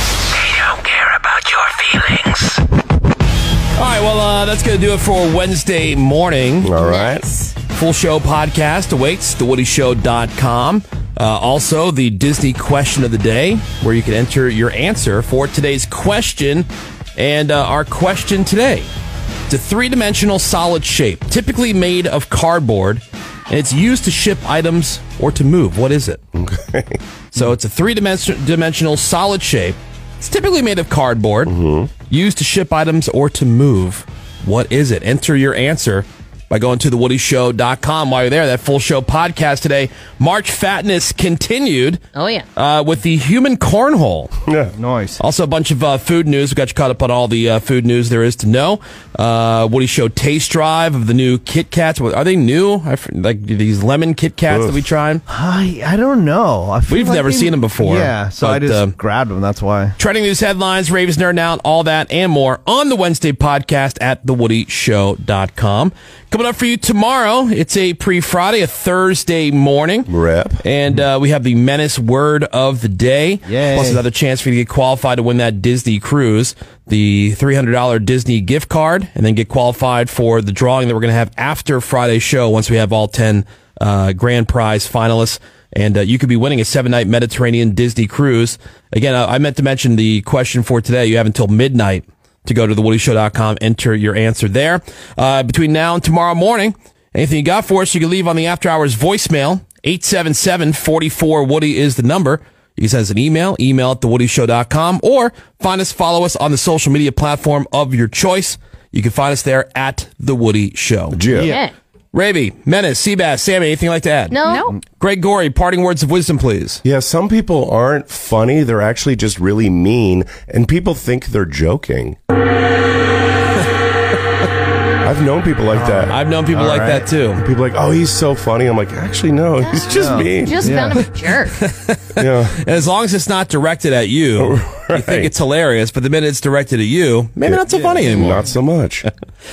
They don't care about your feelings. All right, well, uh, that's going to do it for Wednesday morning. All right. Full show podcast awaits, thewoodyshow.com. Uh, also, the Disney question of the day, where you can enter your answer for today's question. And uh, our question today it's a three dimensional solid shape, typically made of cardboard, and it's used to ship items or to move. What is it? Okay. So it's a three dimensional solid shape. It's typically made of cardboard, mm-hmm. used to ship items or to move. What is it? Enter your answer by going to thewoodyshow.com. While you're there, that full show podcast today, March Fatness continued Oh, yeah. uh, with the human cornhole. Yeah. Nice. Also, a bunch of uh, food news. We got you caught up on all the uh, food news there is to know. Uh, Woody Show taste drive of the new Kit Kats. Are they new? I f- like these lemon Kit Kats that we tried. I I don't know. I feel We've like never they- seen them before, Yeah, so I just uh, grabbed them. That's why. Trending news headlines, Raby's Nerd Out, all that and more on the Wednesday podcast at thewoodyshow.com. Coming up for you tomorrow, it's a pre-Friday, a Thursday morning. Rep. And uh, we have the Menace Word of the Day. Yay. Plus another chance for you to get qualified to win that Disney cruise, the $300 Disney gift card, and then get qualified for the drawing that we're going to have after Friday's show once we have all 10 uh, grand prize finalists. And uh, you could be winning a seven night Mediterranean Disney cruise. Again, I meant to mention the question for today. You have until midnight to go to thewoodyshow.com, enter your answer there. Uh, between now and tomorrow morning, anything you got for us, you can leave on the after hours voicemail. 877-44-WOODY is the number. You can send us an email, email at thewoodyshow.com, or find us, follow us on the social media platform of your choice. You can find us there at The Woody Show. Jim. Yeah. Raby, Menace, Seabass, Sammy, anything you'd like to add? No. No. Mm. Greg Gorey, parting words of wisdom, please. Yeah, some people aren't funny. They're actually just really mean, and people think they're joking. I've known people like that. I've known people like that too. People like, oh, he's so funny. I'm like, actually, no, he's just mean. Just Yeah. kind of a jerk. yeah. And as long as it's not directed at you, you think it's hilarious. But the minute it's directed at you, maybe not so funny anymore. Not so much. All